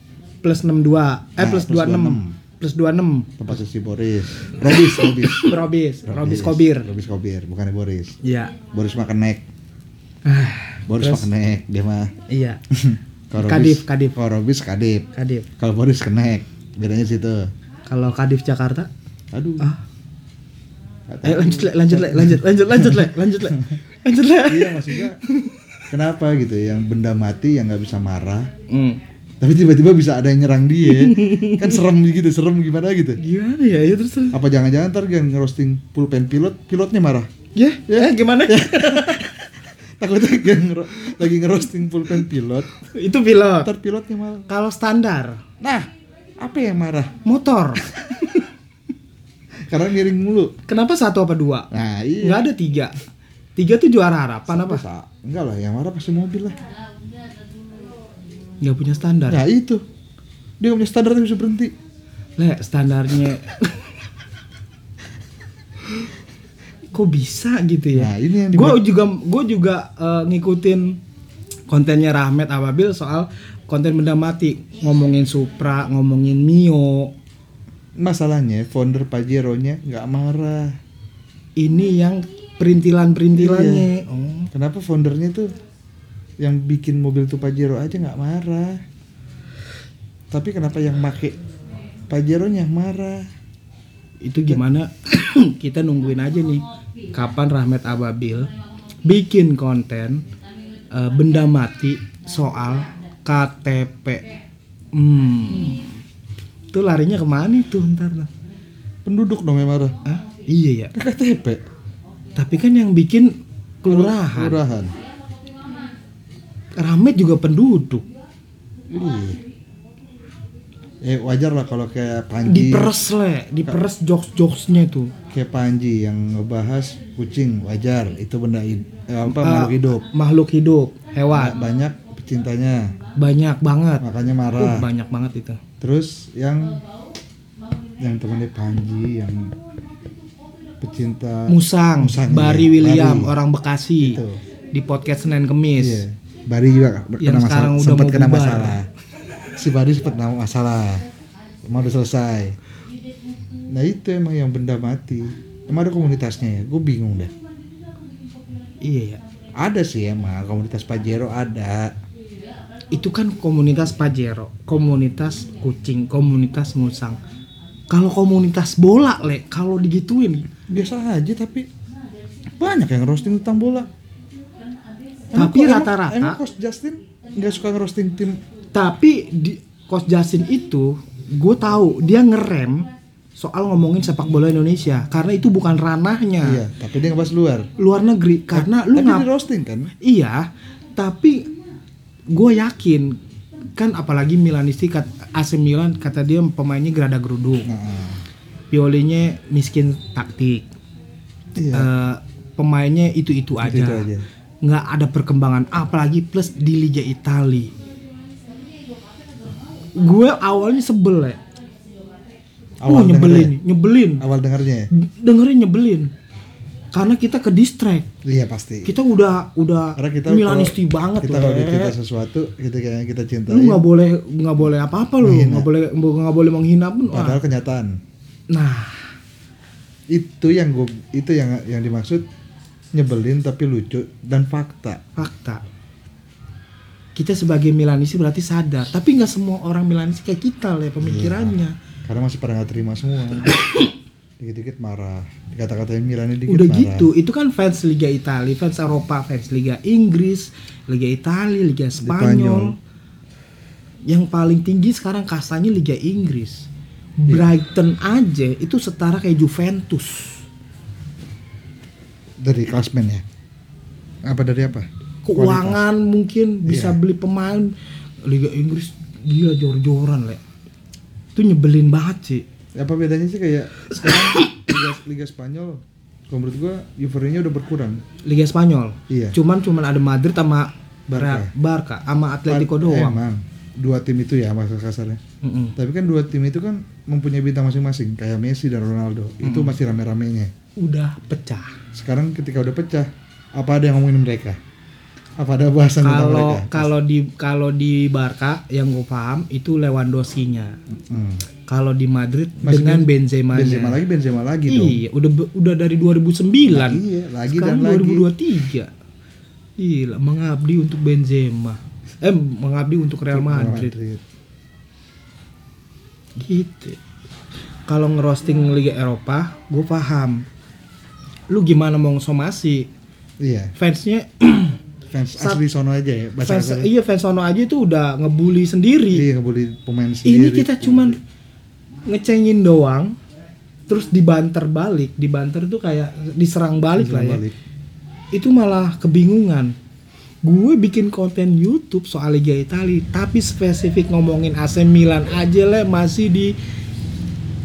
plus 62, eh Nah, plus plus 26, plus 26. tempat susi Boris Robis Robis Robis, Robis Kobir. Robis Kobir bukan Boris Iya. Boris mah kenek Ah, Boris mah kenek dia mah iya. Kalau Kadif, Robis- Kadif. kalau Robis kadif Kadif. kalau Boris kenek bedanya situ Kalau Kadif Jakarta, aduh ah. Nggak tahu. Ayo lanjut le, lanjut le, lanjut, lanjut, lanjut le, lanjut le, lanjut le. Hmm. iya maksudnya kenapa gitu yang benda mati yang nggak bisa marah tapi tiba-tiba bisa ada yang nyerang dia kan serem gitu serem gimana gitu Gimana ya? Ya terus terus. apa jangan-jangan ntar yang ngerosting pulpen pilot pilotnya marah Ya, ya gimana? takutnya yang ngero- lagi ngerosting pulpen pilot Itu pilot. ntar pilotnya marah Kalau standar nah apa yang marah motor, karena miring mulu kenapa satu apa dua? nah Nggak iya ada tiga. Tiga tuh juara harapan apa? Sa- enggak lah yang marah pasti mobil lah Nggak punya standar. nah itu dia nggak punya standar dia bisa berhenti Le, standarnya. Kok bisa gitu ya? Nah, ini yang gue juga gue juga eh, ngikutin kontennya Rahmat Ababil soal konten benda mati ngomongin Supra ngomongin Mio masalahnya founder Pajero nya nggak marah ini yang perintilan perintilannya oh. kenapa foundernya tuh yang bikin mobil tuh Pajero aja nggak marah tapi kenapa yang make Pajero nya yang marah itu gimana kita nungguin aja nih kapan Rahmat Ababil bikin konten eh, benda mati soal KTP hmm itu larinya kemana itu ntar lah penduduk dong yang marah Hah? iya ya Ke KTP tapi kan yang bikin kelurahan kelurahan Rahmat juga penduduk Ih. eh wajar lah kalau kayak Panji diperes le diperes jokes jokesnya tuh kayak Panji yang ngebahas kucing wajar itu benda hid- eh, apa Ah, makhluk hidup makhluk hidup hewan banyak pecintanya banyak banget makanya Uh, marah banyak banget itu Terus yang yang temannya Panji yang pecinta Musang, Musang, Bari iya, William Bari. orang Bekasi Itu. di podcast Senin Kemis Iya. Bari juga kena Yang masalah, sekarang udah sempat mau kena bubar. masalah. Si Bari sempat kena masalah. Emang udah selesai. Nah itu emang yang benda mati. Emang ada komunitasnya ya? Gue bingung deh. iya ya Ada sih emang komunitas Pajero ada. itu kan komunitas Pajero komunitas kucing komunitas musang kalau komunitas bola le kalau digituin Biasa aja tapi banyak yang roasting tentang bola. Tapi kok- rata-rata- Nah. Emang Coach Justin nggak suka ngerosting tim tapi di Coach Justin itu gue tahu dia ngerem soal ngomongin sepak bola Indonesia karena itu bukan ranahnya Iya, tapi dia ngebahas luar. luar negeri karena lu tapi ngap di roasting kan? Iya, tapi gue yakin kan apalagi Milanisti kat- AC Milan kata dia pemainnya gerada geruduk, Nah, Piolinya miskin taktik, iya. Eh, pemainnya itu itu aja, Itu-itu aja. nggak ada perkembangan, apalagi plus di Liga Italia. Gue awalnya sebel ya, Wah, awal ya? nyebelin, dengernya. nyebelin, Awal dengarnya ya? dengerin nyebelin, karena kita ke distract, Iya pasti. kita udah udah Karena kita Milanisti kalau- banget Kita loh. kalau dicinta sesuatu, kita kayak yang kita cintai. lu nggak boleh nggak boleh apa-apa lu Menghina. nggak boleh nggak boleh menghina pun ah. Padahal kenyataan. nah Itu yang gua itu yang yang dimaksud nyebelin tapi lucu dan fakta. fakta kita sebagai Milanisi berarti sadar tapi nggak semua orang Milanisi kayak kita lah ya, pemikirannya Karena masih pada nggak terima semua. Dikit-dikit marah. Kata-katain Milani dikit udah marah. gitu itu kan fans Liga Italia fans Eropa fans Liga Inggris Liga Italia Liga Spanyol yang paling tinggi sekarang kastanya Liga Inggris Iya. Brighton aja itu setara kayak Juventus Dari klasmen ya. Apa dari apa? keuangan mungkin bisa beli pemain Liga Inggris dia jor-joran le itu nyebelin banget sih apa bedanya sih kayak sekarang Liga, Liga Spanyol kalau menurut gua euforianya udah berkurang Liga Spanyol Iya. cuman cuman ada Madrid sama Barca. Barca Barca sama eh, Atletico doang emang dua tim itu ya masa kasarnya Mm-mm. tapi kan dua tim itu kan mempunyai bintang masing-masing kayak Messi dan Ronaldo itu Hmm. masih rame-ramenya udah pecah sekarang ketika udah pecah apa ada yang ngomongin mereka apa ada bahasan tentang kalau mereka kalau di kalau di Barca yang gue paham itu Lewandowski-nya Hmm. kalau di Madrid Masih dengan Ben- Benzema-nya Benzema lagi Benzema lagi dong iya udah be- udah dari 2009 iya lagi Sekarang dan lagi 2023. Gila, mengabdi untuk Benzema. Eh, mengabdi untuk Real Madrid. Gitu. Kalau ngerosting Liga Eropa, gue paham. Lu gimana mau somasi? iya Fansnya fans Sat- asli sono aja ya bahasa fans, kasarnya. iya fans sono aja itu udah ngebully sendiri Iya nggak boleh pemain sendiri. ini kita cuman ngecengin doang terus dibanter balik dibanter tuh kayak diserang balik lah ya Balik. itu malah kebingungan gue bikin konten YouTube soal Liga Italia tapi spesifik ngomongin AC Milan aja lah masih di